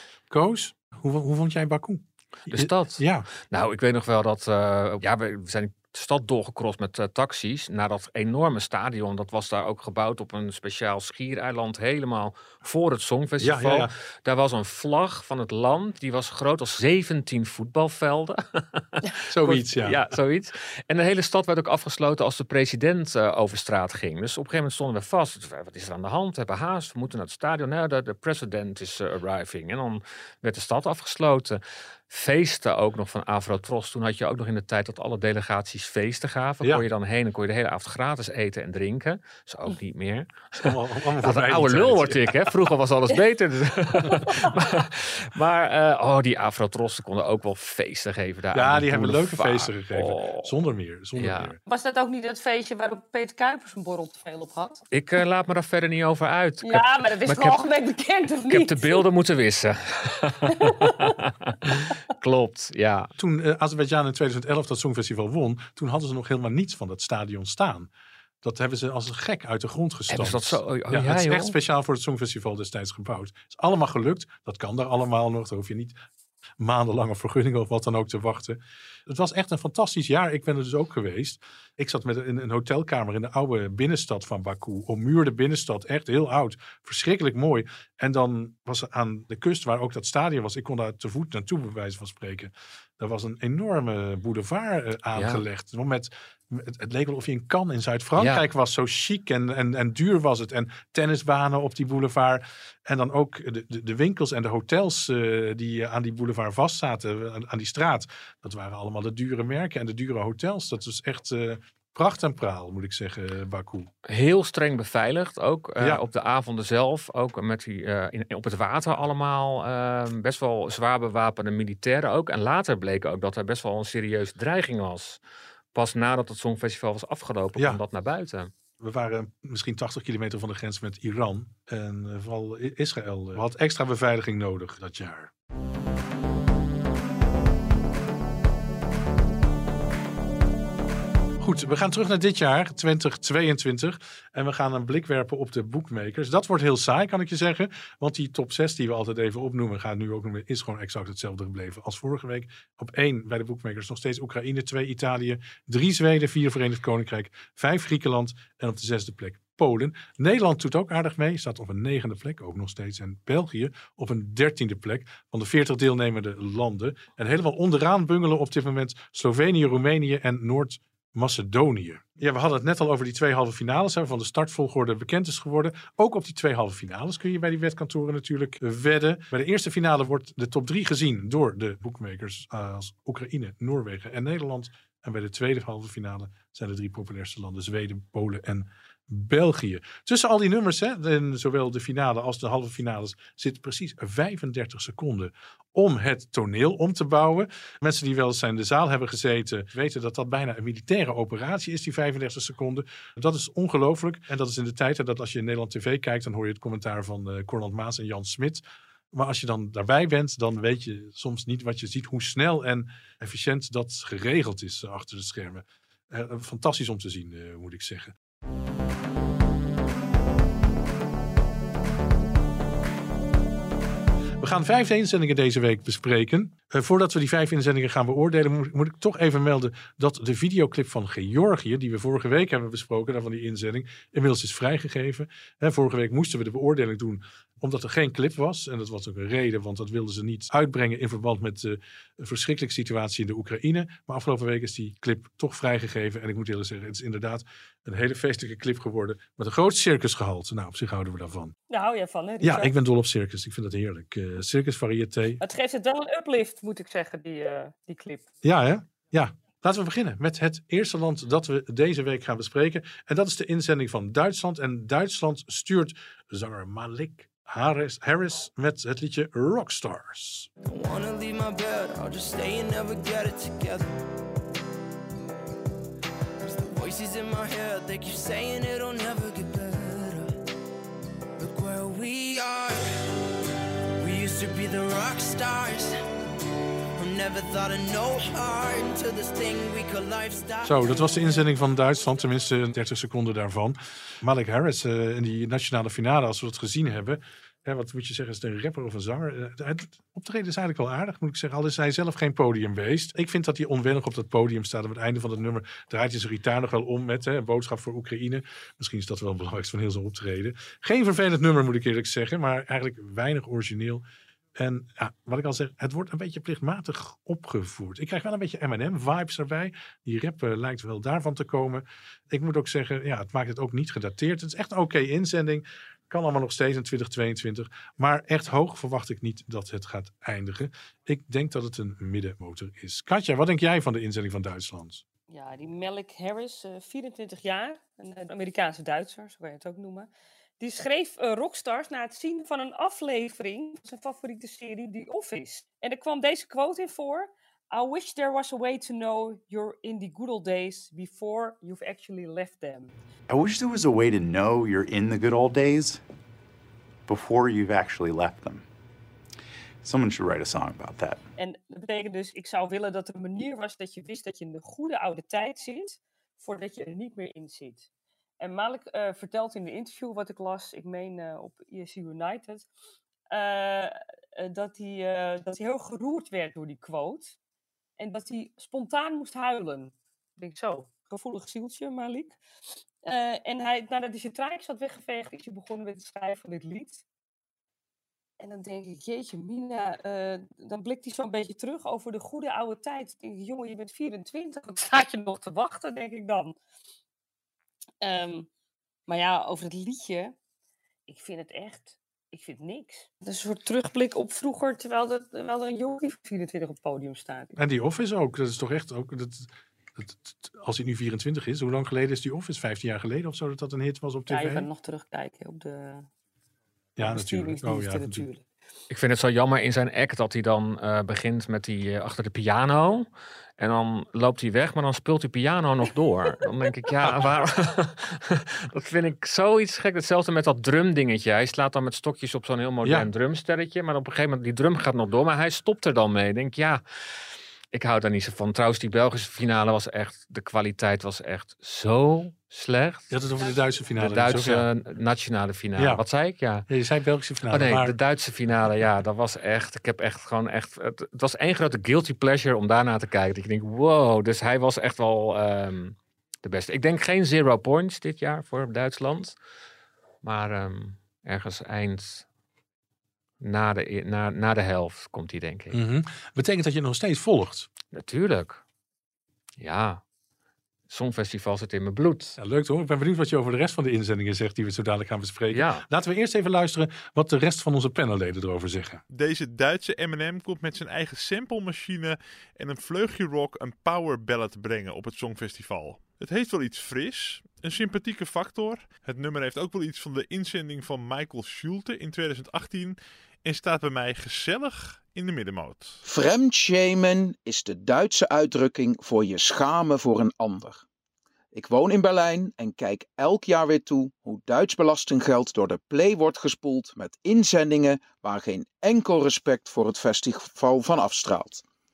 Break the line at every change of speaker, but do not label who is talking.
Koos, hoe, hoe vond jij Baku?
De stad.
Ja,
Nou, ik weet nog wel dat. eh, ja, we zijn stad doorgecrossed met eh, taxis naar dat enorme stadion. Dat was daar ook gebouwd op een speciaal schiereiland, helemaal voor het Songfestival.
Ja, ja, ja.
Daar was een vlag van het land, die was groot als 17 voetbalvelden.
zoiets, ja.
Ja, zoiets. En de hele stad werd ook afgesloten als de president eh, over straat ging. Dus op een gegeven moment stonden we vast. Dus, Wat is er aan de hand? We hebben haast. We moeten naar het stadion. Nou, de, de president is eh, arriving. En dan werd de stad afgesloten. Feesten ook nog van Avrotros. Toen had je ook nog in de tijd dat alle delegaties feesten gaven.
Ja.
Kon je dan heen en kon je de hele avond gratis eten en drinken. Zo ook niet meer.
Allemaal, allemaal
Wat een oude lul word ik, hè? Vroeger was alles beter. Dus- maar maar eh, oh, die Afrotrossen konden ook wel feesten geven daar.
Ja, die hebben leuke feesten gegeven.
Oh.
Zonder meer, zonder
Ja.
meer.
was dat ook niet dat feestje waarop Peter Kuipers een borrel te veel op had?
Ik eh, laat me daar verder niet over uit. Ik, heb,
Ja, maar dat is toch
ik
algemeen bekend, of
ik
niet?
heb de beelden moeten wissen. Klopt, ja.
Toen eh, Azerbeidzjan in 2011 dat Songfestival won, toen hadden ze nog helemaal niets van dat stadion staan. Dat hebben ze als een gek uit de grond gestampt.
Ze dat zo? Oh,
ja,
ja,
het is
joh.
echt speciaal voor het Songfestival destijds gebouwd. Het is allemaal gelukt. Dat kan daar allemaal nog. Daar hoef je niet maandenlang op vergunningen of wat dan ook te wachten. Het was echt een fantastisch jaar. Ik ben er dus ook geweest. Ik zat met in een hotelkamer in de oude binnenstad van Baku. Ommuurde binnenstad. Echt heel oud. Verschrikkelijk mooi. En dan was er aan de kust waar ook dat stadion was. Ik kon daar te voet naartoe bij wijze van spreken. Er was een enorme boulevard eh, aangelegd. Met, het, het leek wel of je in Cannes in Zuid-Frankrijk was. Zo chic en, en, en duur was het. En tennisbanen op die boulevard. En dan ook de, de, de winkels en de hotels eh, die aan die boulevard vastzaten. Aan, aan die straat. Dat waren allemaal de dure merken en de dure hotels. Dat was echt eh, pracht en praal, moet ik zeggen, eh, Baku.
Heel streng beveiligd ook. eh,
Ja.
Op de avonden zelf. Ook met die, eh, in, op het water allemaal. eh, best wel zwaar bewapende militairen ook. En later bleek ook dat er best wel een serieuze dreiging was. Pas nadat het Songfestival was afgelopen,
Ja.
kwam dat naar buiten.
We waren misschien 80 kilometer van de grens met Iran. En vooral Israël had extra beveiliging nodig dat jaar. Goed, we gaan terug naar dit jaar, 2022. En we gaan een blik werpen op de bookmakers. Dat wordt heel saai, kan ik je zeggen. Want die top 6 die we altijd even opnoemen, gaan nu ook noemen, is gewoon exact hetzelfde gebleven als vorige week. Op 1 bij de bookmakers nog steeds Oekraïne, 2 Italië, 3 Zweden, 4 Verenigd Koninkrijk, 5 Griekenland en op de zesde plek Polen. Nederland doet ook aardig mee, staat op een negende plek ook nog steeds. En België op een dertiende plek van de 40 deelnemende landen. En helemaal onderaan bungelen op dit moment Slovenië, Roemenië en Noord-Macedonië. Ja, we hadden het net al over die twee halve finales, hè, van de startvolgorde bekend is geworden. Ook op die twee halve finales kun je bij die wetkantoren natuurlijk eh, wedden. Bij de eerste finale wordt de top 3 gezien door de bookmakers eh, als Oekraïne, Noorwegen en Nederland. En bij de tweede halve finale zijn de drie populairste landen Zweden, Polen en België. Tussen al die nummers, hè, zowel de finale als de halve finales, zit precies 35 seconden om het toneel om te bouwen. Mensen die wel eens in de zaal hebben gezeten, weten dat dat bijna een militaire operatie is, die 35 seconden. Dat is ongelooflijk. En dat is in de tijd dat als je in Nederland TV kijkt, dan hoor je het commentaar van eh Cornald Maas en Jan Smit. Maar als je dan daarbij bent, dan weet je soms niet wat je ziet, hoe snel en efficiënt dat geregeld is eh, achter de schermen. Eh, fantastisch om te zien, moet ik zeggen. We gaan vijf inzendingen deze week bespreken. Eh, voordat we die vijf inzendingen gaan beoordelen, moet, ik toch even melden dat de videoclip van Georgië, die we vorige week hebben besproken, daarvan die inzending, inmiddels is vrijgegeven. Hè, vorige week moesten we de beoordeling doen omdat er geen clip was. En dat was ook een reden, want dat wilden ze niet uitbrengen in verband met de verschrikkelijke situatie in de Oekraïne. Maar afgelopen week is die clip toch vrijgegeven. En ik moet eerlijk zeggen, het is inderdaad een hele feestelijke clip geworden. Met een groot circusgehalte. Nou, op zich houden we daarvan.
Daar hou jij van, hè?
Ja, ik ben dol op circus. Ik vind dat heerlijk. Eh circus, variété.
Het geeft het wel een uplift, moet ik zeggen, die, eh, die clip.
Ja, hè? Ja. Laten we beginnen met het eerste land dat we deze week gaan bespreken. En dat is de inzending van Duitsland. En Duitsland stuurt zanger Malik Harris, Harris met het liedje Rockstars.
Voices in my head, they keep saying it'll never get better. Look where we are. We used to be the rock stars.
Zo, dat was de inzending van Duitsland, tenminste 30 seconden daarvan. Malik Harris eh, in die nationale finale, als we dat gezien hebben. Hè, wat moet je zeggen, is het een rapper of een zanger? Eh, het optreden is eigenlijk wel aardig, moet ik zeggen. Al is hij zelf geen podiumbeest. Ik vind dat hij onwennig op dat podium staat. Op het einde van het nummer draait hij zijn gitaar nog wel om met hè, een boodschap voor Oekraïne. Misschien is dat wel het belangrijkste van heel zijn optreden. Geen vervelend nummer, moet ik eerlijk zeggen, maar eigenlijk weinig origineel. En wat ik al zeg, het wordt een beetje plichtmatig opgevoerd. Ik krijg wel een beetje M&M-vibes erbij. Die rap eh, lijkt wel daarvan te komen. Ik moet ook zeggen, ja, het maakt het ook niet gedateerd. Het is echt een oké inzending. Kan allemaal nog steeds in 2022. Maar echt hoog verwacht ik niet dat het gaat eindigen. Ik denk dat het een middenmotor is. Katja, wat denk jij van de inzending van Duitsland?
Ja, die Malik Harris, eh, 24 jaar, een, een Amerikaanse Duitser, zo je het ook noemen. Die schreef eh, Rockstars na het zien van een aflevering van zijn favoriete serie The Office. En er kwam deze quote in voor. I wish there was a way to know you're in the good old days before you've actually left them.
I wish there was a way to know you're in the good old days before you've actually left them. Someone should write a song about that.
En dat betekent dus, ik zou willen dat er een manier was dat je wist dat je in de goede oude tijd zit, voordat je er niet meer in zit. En Malik eh, vertelt in de interview wat ik las, ik meen eh, op ESC United, eh, dat, hij, dat hij heel geroerd werd door die quote. En dat hij spontaan moest huilen. Ik denk zo, gevoelig zieltje, Malik. En hij, nadat hij zijn traantjes had weggeveegd, is hij begonnen met het schrijven van dit lied. En dan denk ik, jeetje Mina, dan blikt hij zo'n beetje terug over de goede oude tijd. Dan denk ik, jongen, je bent 24, wat staat je nog te wachten, denk ik dan. Ehm, maar ja, over het liedje, ik vind het echt, ik vind niks. Het is een soort terugblik op vroeger, terwijl er, terwijl er een jonkie van 24 op het podium staat.
En die Office ook. Dat is toch echt ook... Dat, dat, als hij nu 24 is, hoe lang geleden is die Office? 15 jaar geleden of zo dat dat een hit was op
Ja,
tv?
je kan nog terugkijken op de,
Ja, natuurlijk. Oh, ja,
natuurlijk.
Ik vind het zo jammer in zijn act dat hij dan eh, begint met die eh, achter de piano. En dan loopt hij weg, maar dan speelt die piano nog door. Dan denk ik, ja, waar... dat vind ik zoiets gek. Hetzelfde met dat drumdingetje. Hij slaat dan met stokjes op zo'n heel modern
Ja.
drumsterretje. Maar op een gegeven moment, die drum gaat nog door. Maar hij stopt er dan mee. Ik denk, ja, ik hou daar niet zo van. Trouwens, die Belgische finale was echt... De kwaliteit was echt zo slecht.
Je had het over de Duitse finale.
De
dus ook,
Duitse
ja.
nationale finale.
Ja.
Wat zei ik? Ja.
Ja, je zei Belgische finale.
Oh nee,
maar
de Duitse finale, ja, dat was echt. Ik heb echt gewoon echt. Het, het was één grote guilty pleasure om daarna te kijken. Dat je denkt, wow, dus hij was echt wel ehm, de beste. Ik denk geen zero points dit jaar voor Duitsland, maar ehm, ergens eind na de, e- na, na de helft komt hij, denk ik.
Mhm. Betekent dat je nog steeds volgt?
Natuurlijk. Ja. Songfestival zit in mijn bloed.
Ja, leuk hoor. Ik ben benieuwd wat je over de rest van de inzendingen zegt die we zo dadelijk gaan bespreken.
Ja.
Laten we eerst even luisteren wat de rest van onze panelleden erover zeggen.
Deze Duitse M&M komt met zijn eigen samplemachine en een vleugje rock een power ballad brengen op het Songfestival. Het heeft wel iets fris, een sympathieke factor. Het nummer heeft ook wel iets van de inzending van Michael Schulte in 2018 en staat bij mij gezellig in de middenmoot.
Fremdschämen is de Duitse uitdrukking voor je schamen voor een ander. Ik woon in Berlijn en kijk elk jaar weer toe hoe Duits belastinggeld door de play wordt gespoeld met inzendingen waar geen enkel respect voor het festival van afstraalt.